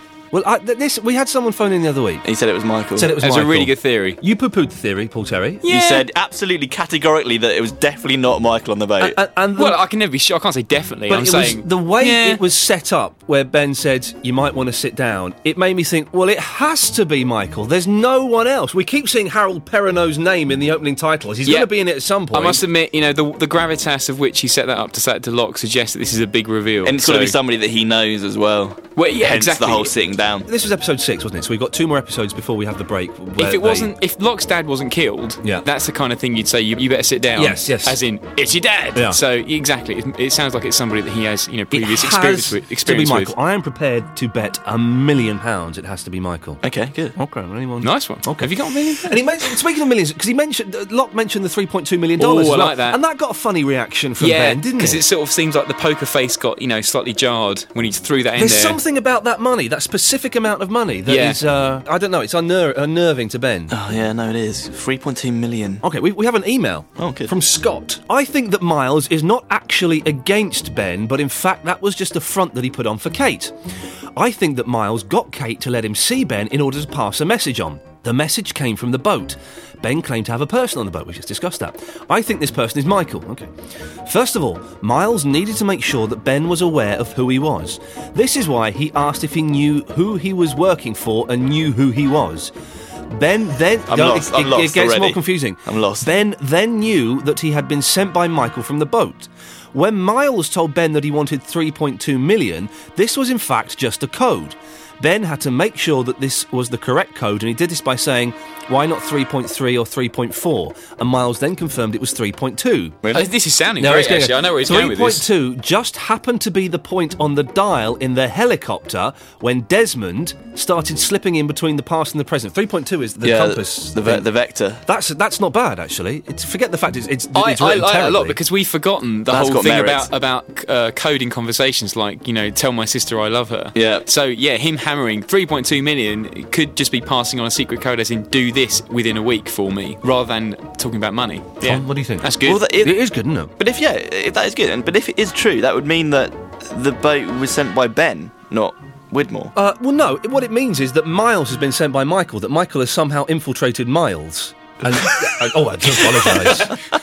Well, I, th- this we had someone phone in the other week. He said it was Michael. Said it was That's a Michael. really good theory. You poo-pooed the theory, Paul Terry. You said absolutely categorically that it was definitely not Michael on the boat. And, and the, Well, I can never be sure. I can't say definitely. but I'm it saying was the way Yeah. it was set up, where Ben said you might want to sit down. It made me think. Well, it has to be Michael. There's no one else. We keep seeing Harold Perrineau's name in the opening titles. He's Yeah. going to be in it at some point. I must admit, you know, the, the gravitas of which he set that up to set to lock suggests that this is a big reveal. and it's got to be somebody that he knows as well. Well, yeah, Hence exactly. the whole sitting down. This was episode six, wasn't it? So we've got two more episodes before we have the break. where If they- it wasn't, if Locke's dad wasn't killed, Yeah. that's the kind of thing you'd say. You, you better sit down. Yes, yes. As in, it's your dad. Yeah. So exactly, it, it sounds like it's somebody that he has, you know, It previous has experience with. Experience to be with. Michael. I am prepared to bet a million pounds it has to be Michael. Okay, good. Okay, anyone? Nice one. Okay. Have you got a million? And he mentioned, speaking of millions, because he mentioned uh, Locke mentioned the three point two million Ooh, dollars, I like that. and that got a funny reaction from yeah, Ben, didn't Because it? it sort of seems like the poker face got you know slightly jarred when he threw that in There's there. something about that money, that specific amount of money, that is Yeah. uh, I don't know, it's unner- unnerving to Ben. Oh yeah, no, it is. 3.2 million. Okay, we, we have an email Oh, good. from Scott. I think that Miles is not actually against Ben, but in fact, that was just a front that he put on for Kate. I think that Miles got Kate to let him see Ben in order to pass a message on. The message came from the boat. Ben claimed to have a person on the boat, we just discussed that. I think this person is Michael. Okay. First of all, Miles needed to make sure that Ben was aware of who he was. This is why he asked if he knew who he was working for and knew who he was. Ben then I'm Don't- lost. It, I'm it lost gets more already. confusing. I'm lost. Ben then knew that he had been sent by Michael from the boat. When Miles told Ben that he wanted 3.2 million, this was in fact just a code. Ben had to make sure that this was the correct code, and he did this by saying, "Why not 3.3 or 3.4?" And Miles then confirmed it was 3.2. Uh, This is sounding No, great. it's going- actually, I know where he's going with this. 3.2 just happened to be the point on the dial in the helicopter when Desmond started slipping in between the past and the present. 3.2 is the yeah, compass. The, ve- thing. the vector. That's that's not bad actually. It's forget the fact it's it's, I, it's I written like that a lot terribly. because we've forgotten the That's whole got thing merit. about about uh, coding conversations, like you know, tell my sister I love her. Yeah. So yeah, him hammering 3.2 million could just be passing on a secret code, as in do this within a week for me, rather than talking about money. yeah. what do you think? That's good. Well, that is- it is good, isn't it? But if yeah, if that is good, and but if it is true, that would mean that the boat was sent by Ben, not Widmore. Uh, well, no. it- What it means is that Miles has been sent by Michael. That Michael has somehow infiltrated Miles. And, oh, I do apologise.